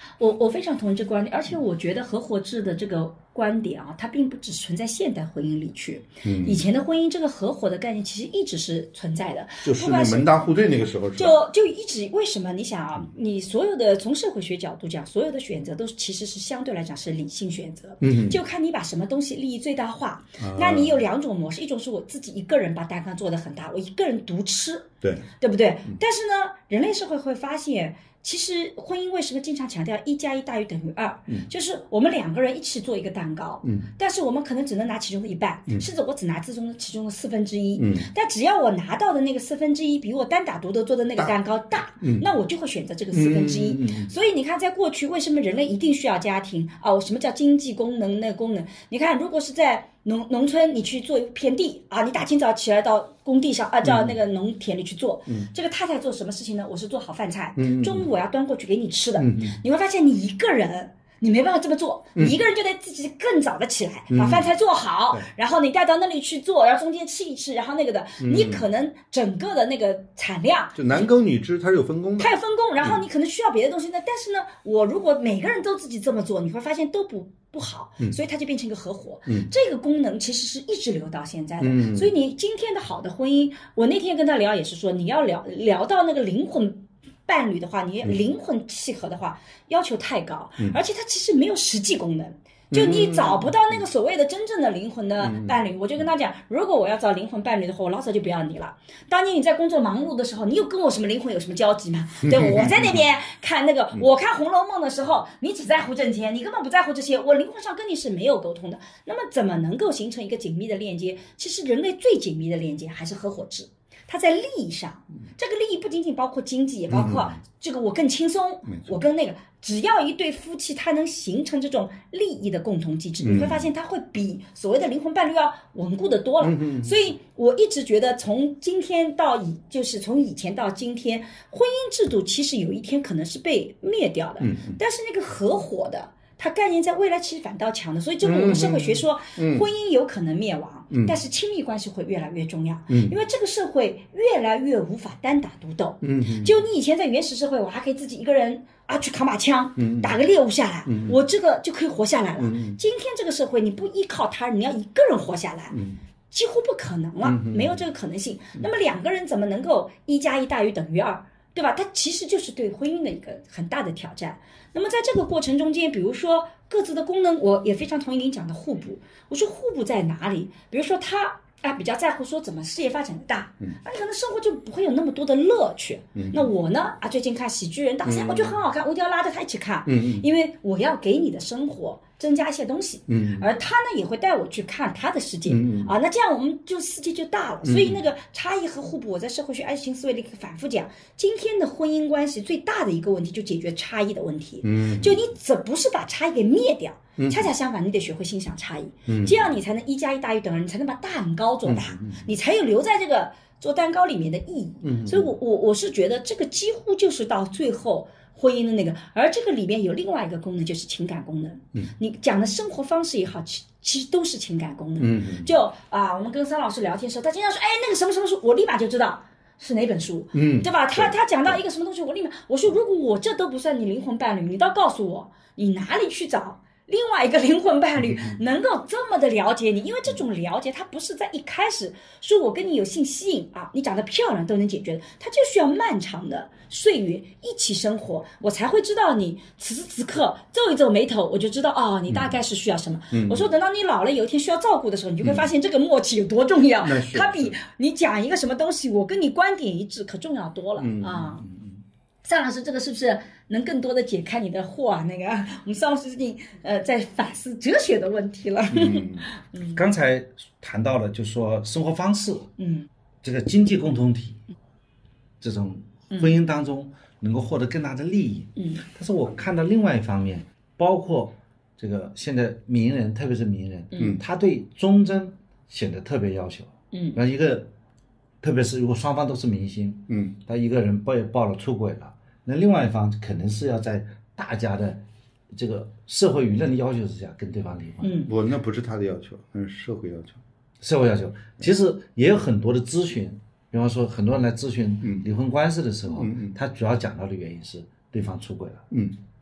我我非常同意这个观点，而且我觉得合伙制的这个观点啊，它并不只存在现代婚姻里去，嗯以前的婚姻这个合伙的概念其实一直是存在的，就是不管那是门当户对那个时候是吧？就就一直为什么？你想嗯啊，你所有的从社会学角度讲，所有的选择都是其实是相对来讲是理性选择，嗯就看你把什么东西利益最大化。啊那你有两种模式，一种是我自己一个人把蛋糕做得很大，我一个人独吃，对对不对？嗯但是呢，人类社会会发现，其实婚姻为什么经常强调一加一大于等于二？就是我们两个人一起做一个蛋糕，嗯但是我们可能只能拿其中的一半，甚至我只拿其中的其中的四分之一。嗯但只要我拿到的那个四分之一比我单打独斗做的那个蛋糕大，嗯那我就会选择这个四分之一。嗯嗯嗯嗯所以你看，在过去为什么人类一定需要家庭啊？我什么叫经济功能那个功能？你看，如果是在农农村，你去做一片地啊，你大清早起来到工地嗯上啊，到那个农田里去做，这个太太做什么事情呢？我是做好饭菜，嗯嗯嗯中午我要端过去给你吃的。嗯嗯你会发现你一个人。你没办法这么做，你一个人就得自己更早的起来，把饭菜做好，嗯对然后你带到那里去做，然后中间吃一吃，然后那个的，嗯你可能整个的那个产量就男耕女织，它是有分工的它。有分工，然后你可能需要别的东西呢。但是呢，我如果每个人都自己这么做，你会发现都不不好，所以它就变成一个合伙。嗯这个功能其实是一直留到现在的。嗯所以你今天的好的婚姻，我那天跟他聊也是说，你要聊聊到那个灵魂。伴侣的话，嗯你灵魂契合的话，要求太高，而且它其实没有实际功能，嗯就你找不到那个所谓的真正的灵魂的伴侣。我就跟他讲，如果我要找灵魂伴侣的话，我老早就不要你了。当年你在工作忙碌的时候，你有跟我什么灵魂有什么交集吗？对吧，我在那边看那个，我看《红楼梦》的时候，你只在乎挣钱，你根本不在乎这些，我灵魂上跟你是没有沟通的。那么怎么能够形成一个紧密的链接？其实人类最紧密的链接还是合伙制。它在利益上，嗯这个利益不仅仅包括经济，也包括这个我更轻松没，错我跟那个，只要一对夫妻他能形成这种利益的共同机制，嗯你会发现它会比所谓的灵魂伴侣要稳固的多了。嗯所以我一直觉得，从今天到以，就是从以前到今天，婚姻制度其实有一天可能是被灭掉嗯的，但是那个合伙的。它概念在未来其实反倒强的，所以这个我们社会学说，嗯婚姻有可能灭亡，但是亲密关系会越来越重要，因为这个社会越来越无法单打独斗。嗯就你以前在原始社会，我还可以自己一个人啊去扛把枪，嗯打个猎物下来，我这个就可以活下来了。今天这个社会，你不依靠他人，你要一个人活下来，嗯几乎不可能了，没有这个可能性。那么两个人怎么能够一加一大于等于二？对吧？它其实就是对婚姻的一个很大的挑战。那么在这个过程中间，比如说各自的功能，我也非常同意您讲的互补。我说互补在哪里？比如说他啊比较在乎说怎么事业发展的大，啊可能生活就不会有那么多的乐趣。那我呢啊最近看喜剧人大赛，我觉得很好看，我一定要拉着他一起看，因为我要给你的生活增加一些东西。而他呢也会带我去看他的世界、啊，那这样我们就世界就大了。所以那个差异和互补，我在社会学爱情思维里反复讲，今天的婚姻关系最大的一个问题就解决差异的问题。嗯就你怎不是把差异给灭掉，恰恰相反，你得学会欣赏差异，这样你才能一加一大于等于二，你才能把蛋糕做大，你才有留在这个做蛋糕里面的意义。所以我我我是觉得这个几乎就是到最后。婚姻的那个，而这个里面有另外一个功能，就是情感功能。嗯你讲的生活方式也好，其其实都是情感功能。嗯就啊，我们跟桑老师聊天的时候，他经常说，哎，那个什么什么书，我立马就知道是哪本书，嗯对吧？他他讲到一个什么东西，我立马我说，如果我这都不算你灵魂伴侣，你倒告诉我，你哪里去找？另外一个灵魂伴嗯侣能够这么的了解你，因为这种了解，它不是在一开始说我跟你有性吸引啊，你长得漂亮都能解决的，它就需要漫长的岁月一起生活，我才会知道你此时此刻皱一皱眉头，我就知道哦，你嗯大概是需要什么。我说等到你老了有一天需要照顾的时候，你就会发现这个默契有多重要，嗯那是它比你讲一个什么东西，我跟你观点一致可重要多了、嗯啊。尚老师，这个是不是能更多的解开你的惑啊？那个， 我们尚老师最近呃在反思哲学的问题了。嗯刚才谈到了，就说生活方式，嗯这个经济共同体，这种婚姻当中能够获得更大的利益。嗯但是我看到另外一方面，包括这个现在名人，特别是名人，嗯他对忠贞显得特别要求。嗯那一个，特别是如果双方都是明星，嗯他一个人被爆了出轨了，那另外一方可能是要在大家的这个社会舆论的要求之下跟对方离婚。嗯我那不是他的要求，那是社会要求。社会要求，其实也有很多的咨询，比方说很多人来咨询离婚官司的时候，他主要讲到的原因是对方出轨了，嗯，